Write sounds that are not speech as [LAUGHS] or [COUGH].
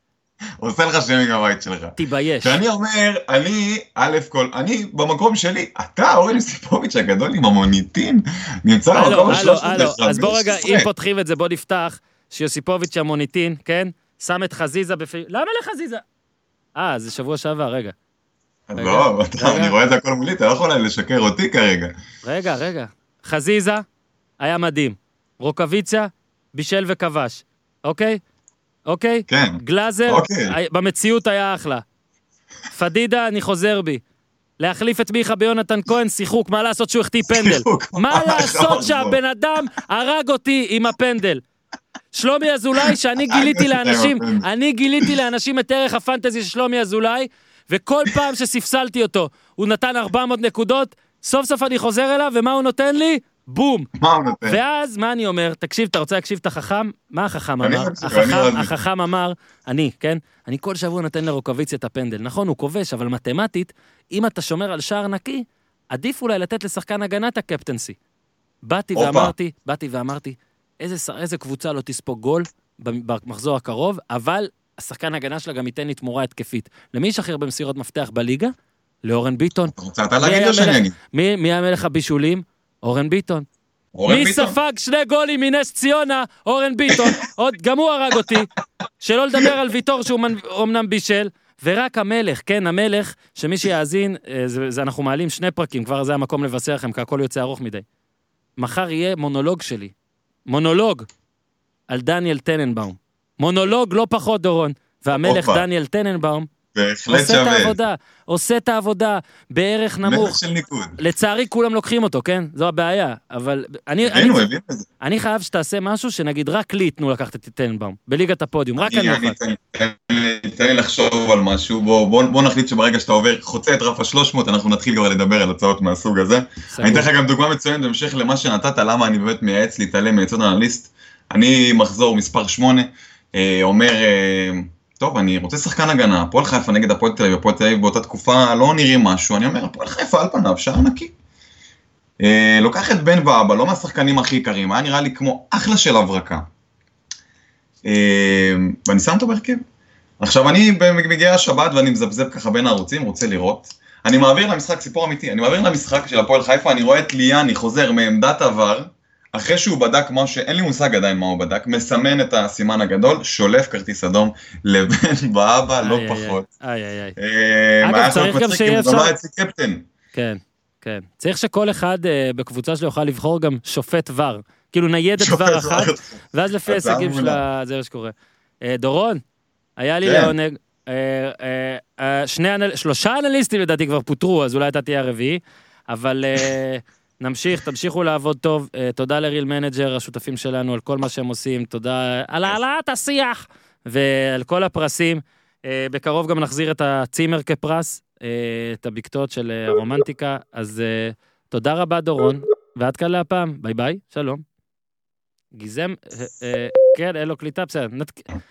עושה לך שיימינג הבית שלך. תתבייש. כשאני אומר, אני, א' כל, אני במקום שלי, אתה, אורן יוסיפוביץ' הגדול עם המוניטין, נמצא במקום הלו, הלו, הלו, ה-315. אז בוא רגע, לא, אם פותחים את זה, בוא נפתח, שיוסיפוביץ' המוניטין, כן? שם את חזיזה בפי... למה לחזיזה? אה, זה שבוע שעבר, רגע. רגע, לא, אתה- רגע. אני רואה את זה הכל מולי, אתה לא יכול לשקר אותי כרגע. רגע, רגע. חזיזה, היה מדהים. רוקוויציה, בישל וכבש. אוקיי? אוקיי? כן, גלאזר, אוקיי. היה- במציאות היה אחלה. פדידה, אני חוזר בי. להחליף את מיכה ביונתן כהן, שיחוק, מה לעשות שהוא החטיא פנדל? שיחוק, נכון, מה [LAUGHS] ממש, לעשות ממש שהבן אדם הרג אותי עם הפנדל? שלומי אזולאי, [LAUGHS] שאני הרג גיליתי אותי עם לאנשים, הפנדל. אני גיליתי לאנשים את ערך הפנטזי של שלומי אזולאי, וכל פעם שספסלתי אותו, הוא נתן 400 נקודות, סוף סוף אני חוזר אליו, ומה הוא נותן לי? בום. מה הוא נותן? ואז, מה אני אומר? תקשיב, אתה רוצה להקשיב את החכם? מה החכם אני אמר? מקשיב, אני החכם, רז. החכם אמר, אני, כן? אני כל שבוע נותן לרוקוויציה את הפנדל. נכון, הוא כובש, אבל מתמטית, אם אתה שומר על שער נקי, עדיף אולי לתת לשחקן הגנה את הקפטנסי. באתי הופה. ואמרתי, באתי ואמרתי, איזה, ש- איזה קבוצה לא תספוג גול במ- במחזור הקרוב, אבל השחקן הגנה שלה גם ייתן לי תמורה התקפית. למי יש הכי הרבה מסירות מפתח בליגה? לאורן ביטון. אתה רוצה אתה מי להגיד היה או שאני מלך- אגיד? מי, מי היה מלך הבישולים? אורן ביטון. אורן מי ביטון. ספג שני גולים מנס ציונה? אורן ביטון. [LAUGHS] עוד, גם הוא הרג אותי. שלא לדבר על ויטור שהוא מנ- אומנם בישל. ורק המלך, כן, המלך, שמי שיאזין, אה, זה, זה אנחנו מעלים שני פרקים, כבר זה המקום לבשר לכם, כי הכל יוצא ארוך מדי. מחר יהיה מונולוג שלי. מונולוג על דניאל טננבאום. מונולוג לא פחות, דורון. והמלך הופה. דניאל טננבאום בהחלט עושה את שווה. העבודה, עושה את העבודה בערך נמוך. מלך של ניקוד. לצערי כולם לוקחים אותו, כן? זו הבעיה, אבל אני, אני, הבינו, הבינו את זה. אני חייב שתעשה משהו שנגיד רק לי ייתנו לקחת את טננבאום, בליגת הפודיום, רק אני אני- אוכל. אני- תן לי- תן לי לחשוב על משהו, בוא- בוא בוא נחליט שברגע שאתה עובר, חוצה את רף ה-300, אנחנו נתחיל כבר לדבר על הצעות מהסוג הזה. סגור. אני אתן לך גם דוגמה מצוינת בהמשך למה שנתת, למה אני באמת מייעץ להתעלם מעצות אנליסט. אני מחזור מספר 8, אומר, אה, טוב, אני רוצה שחקן הגנה, הפועל חיפה נגד הפועל תל אביב, הפועל תל אביב באותה תקופה לא נראים משהו, אני אומר, הפועל חיפה על פניו, שער נקי. אה, לוקח את בן ואבא, לא מהשחקנים הכי יקרים, היה נראה לי כמו אחלה של הברקה. אה, ואני שם אותו בהרכב. עכשיו אני מגיע השבת ואני מזפזפ ככה בין הערוצים, רוצה לראות. אני מעביר למשחק, סיפור אמיתי, אני מעביר למשחק של הפועל חיפה, אני רואה את ליאני חוזר מעמדת עבר, אחרי שהוא בדק מה שאין לי מושג עדיין מה הוא בדק, מסמן את הסימן הגדול, שולף כרטיס אדום לבן [LAUGHS] באבא, לא איי, איי, פחות. איי, איי, איי. אה, אגב, היה יכול צריך גם להיות מצחיק שיהיה אם זה לא אפשר- היה אצלי קפטן. כן, כן. צריך שכל אחד אה, בקבוצה שלו יוכל לבחור גם שופט ור. כאילו ניידת שופט ור אחת, ור. ואז לפי הצעה ההישגים של מעולה. ה... זה מה שקורה. אה, דורון, היה לי כן. לעונג. אה, אה, אה, שני אנל... שלושה אנליסטים לדעתי כבר פוטרו, אז אולי אתה תהיה הרביעי. אבל אה, נמשיך, תמשיכו לעבוד טוב. אה, תודה לריל מנג'ר, השותפים שלנו, על כל מה שהם עושים. תודה על העלאת השיח ועל כל הפרסים. אה, בקרוב גם נחזיר את הצימר כפרס, אה, את הבקתות של אה, הרומנטיקה. אז אה, תודה רבה, דורון, ועד כאן להפעם. ביי ביי, שלום. גיזם, אה, אה, כן, אין לו קליטה, בסדר. נת-